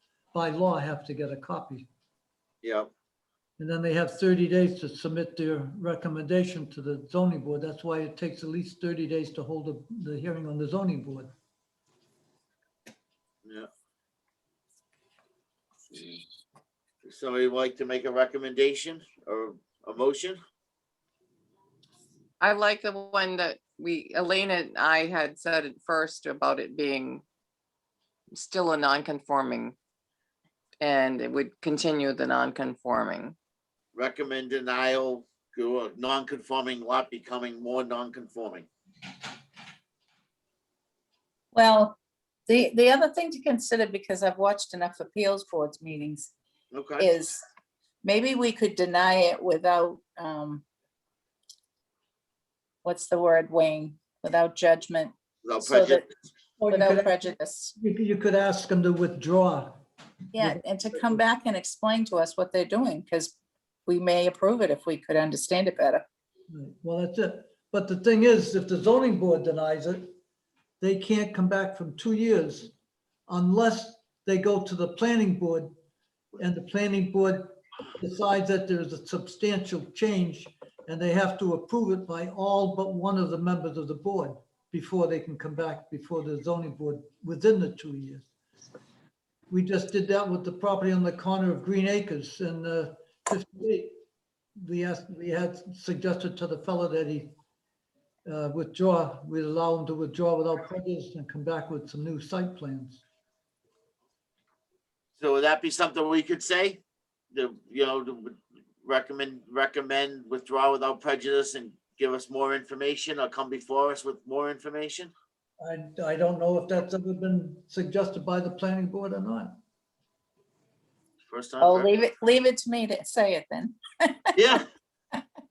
by law have to get a copy. Yeah, And then they have thirty days to submit their recommendation to the zoning board. That's why it takes at least thirty days to hold the- the hearing on the zoning board. Does Somebody like to make a recommendation or a motion? I like the one that we, Elena and I had said at first about it being still a non-conforming. And it would continue the non-conforming. Recommend denial to a non-conforming lot becoming more non-conforming. Well, the, the other thing to consider, because I've watched enough appeals boards meetings, Okay, is maybe we could deny it without, um, what's the word, Wayne, without judgment, without so that- prejudice. Or you without could- prejudice. You, could- you could ask them to withdraw. Yeah, and to come back and explain to us what they're doing, because we may approve it if we could understand it better. Right, Well, that's it. But the thing is, if the zoning board denies it, they can't come back from two years unless they go to the planning board and the planning board decides that there is a substantial change and they have to approve it by all but one of the members of the board before they can come back before the zoning board within the two years. We just did that with the property on the corner of Green Acres and uh, 58 we asked, we had suggested to the fellow that he uh, withdraw, we'd allow him to withdraw without prejudice and come back with some new site plans. So would that be something we could say? The, you know, the recommend, recommend withdraw without prejudice and give us more information or come before us with more information? I, I don't know if that's ever been suggested by the planning board or not. First time. Oh, for- leave it, leave it to me to say it then. Yeah.